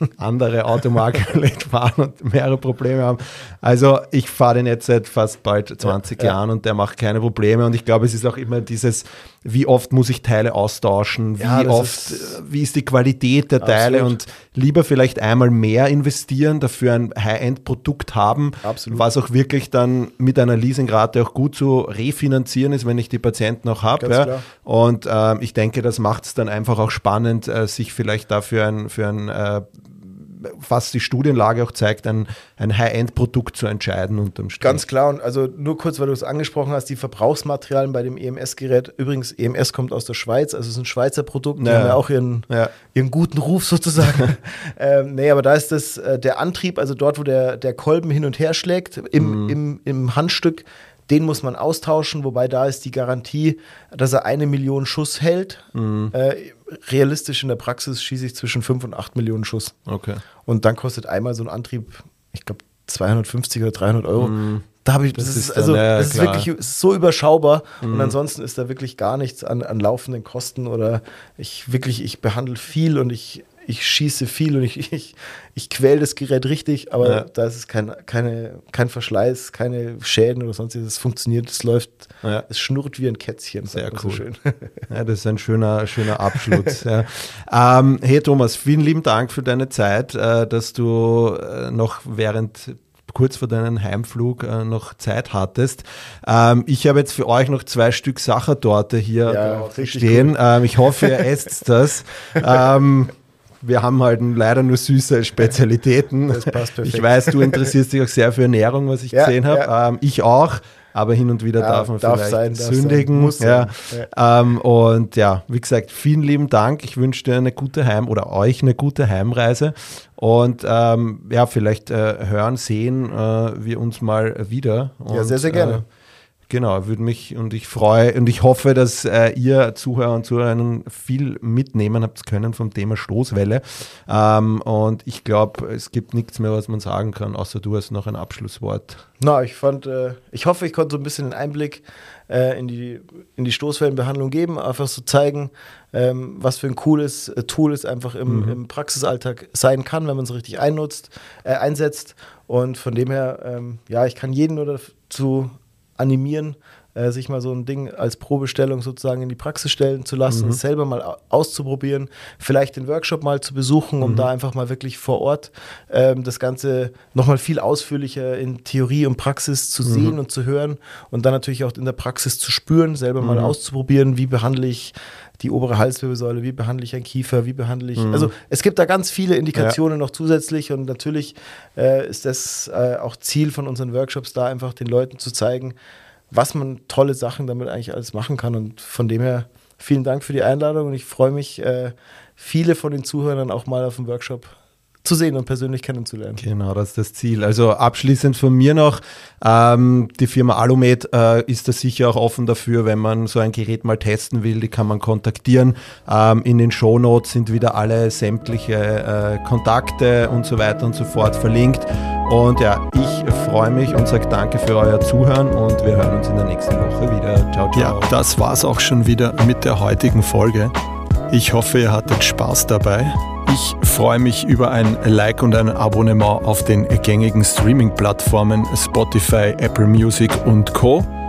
andere Automarken fahren und mehrere Probleme haben. Also ich fahre den jetzt seit fast bald 20 ja, Jahren ja. und der macht keine Probleme. Und ich glaube, es ist auch immer dieses, wie oft muss ich Teile austauschen, wie ja, oft, ist, wie ist die Qualität der Teile absolut. und lieber vielleicht einmal mehr investieren, dafür ein High-End-Produkt haben, absolut. was auch wirklich dann mit einer Leasingrate auch gut zu refinanzieren ist, wenn ich die Patienten auch habe. Ja. Und äh, ich denke, das macht es dann einfach auch spannend, äh, sich vielleicht dafür ein, für ein äh, was die Studienlage auch zeigt, ein, ein High-End-Produkt zu entscheiden unterm Strich. Ganz klar. Und also nur kurz, weil du es angesprochen hast, die Verbrauchsmaterialien bei dem EMS-Gerät. Übrigens, EMS kommt aus der Schweiz, also es ist ein Schweizer Produkt. Die ja. haben ja auch ihren, ja. ihren guten Ruf sozusagen. ähm, nee, aber da ist das äh, der Antrieb, also dort, wo der, der Kolben hin und her schlägt, im, mhm. im, im Handstück, den muss man austauschen, wobei da ist die Garantie, dass er eine Million Schuss hält. Mhm. Äh, realistisch in der Praxis schieße ich zwischen 5 und 8 Millionen Schuss. Okay. Und dann kostet einmal so ein Antrieb, ich glaube, 250 oder 300 Euro. Mm. Da habe ich, das, das, ist, also, dann, ja, das ist wirklich ist so überschaubar mm. und ansonsten ist da wirklich gar nichts an, an laufenden Kosten oder ich wirklich, ich behandle viel und ich ich schieße viel und ich, ich, ich quäle das Gerät richtig, aber ja. da ist es kein, keine, kein Verschleiß, keine Schäden oder sonstiges. Es funktioniert, es läuft, ja. es schnurrt wie ein Kätzchen. Sehr cool. So schön. Ja, das ist ein schöner, schöner Abschluss. ja. ähm, hey Thomas, vielen lieben Dank für deine Zeit, äh, dass du äh, noch während kurz vor deinem Heimflug äh, noch Zeit hattest. Ähm, ich habe jetzt für euch noch zwei Stück Sachertorte hier ja, stehen. Cool. Ähm, ich hoffe, ihr esst das. ähm, wir haben halt leider nur süße Spezialitäten. Das passt perfekt. Ich weiß, du interessierst dich auch sehr für Ernährung, was ich ja, gesehen habe. Ja. Ähm, ich auch. Aber hin und wieder ja, darf man darf vielleicht sein, sündigen. Muss ja. Ähm, und ja, wie gesagt, vielen lieben Dank. Ich wünsche dir eine gute Heim- oder euch eine gute Heimreise. Und ähm, ja, vielleicht äh, hören, sehen äh, wir uns mal wieder. Und, ja, sehr, sehr gerne. Äh, Genau, würde mich und ich freue und ich hoffe, dass äh, ihr Zuhörer und Zuhörerinnen viel mitnehmen habt können vom Thema Stoßwelle. Ähm, und ich glaube, es gibt nichts mehr, was man sagen kann, außer du hast noch ein Abschlusswort. Na, ich fand, äh, ich hoffe, ich konnte so ein bisschen einen Einblick äh, in, die, in die Stoßwellenbehandlung geben, einfach so zeigen, ähm, was für ein cooles äh, Tool es einfach im, mhm. im Praxisalltag sein kann, wenn man es richtig einnutzt, äh, einsetzt. Und von dem her, ähm, ja, ich kann jeden nur dazu animieren, äh, sich mal so ein Ding als Probestellung sozusagen in die Praxis stellen zu lassen, mhm. es selber mal auszuprobieren, vielleicht den Workshop mal zu besuchen, um mhm. da einfach mal wirklich vor Ort ähm, das Ganze nochmal viel ausführlicher in Theorie und Praxis zu mhm. sehen und zu hören und dann natürlich auch in der Praxis zu spüren, selber mal mhm. auszuprobieren, wie behandle ich die obere Halswirbelsäule, wie behandle ich einen Kiefer, wie behandle ich. Mhm. Also es gibt da ganz viele Indikationen ja. noch zusätzlich und natürlich äh, ist das äh, auch Ziel von unseren Workshops, da einfach den Leuten zu zeigen, was man tolle Sachen damit eigentlich alles machen kann. Und von dem her vielen Dank für die Einladung und ich freue mich, äh, viele von den Zuhörern auch mal auf dem Workshop zu sehen und persönlich kennenzulernen. Genau, das ist das Ziel. Also abschließend von mir noch, ähm, die Firma Alumed äh, ist da sicher auch offen dafür, wenn man so ein Gerät mal testen will, die kann man kontaktieren. Ähm, in den Shownotes sind wieder alle sämtliche äh, Kontakte und so weiter und so fort verlinkt. Und ja, ich freue mich und sage danke für euer Zuhören und wir hören uns in der nächsten Woche wieder. Ciao, ciao. Ja, das war's auch schon wieder mit der heutigen Folge. Ich hoffe, ihr hattet Spaß dabei. Ich freue mich über ein Like und ein Abonnement auf den gängigen Streaming-Plattformen Spotify, Apple Music und Co.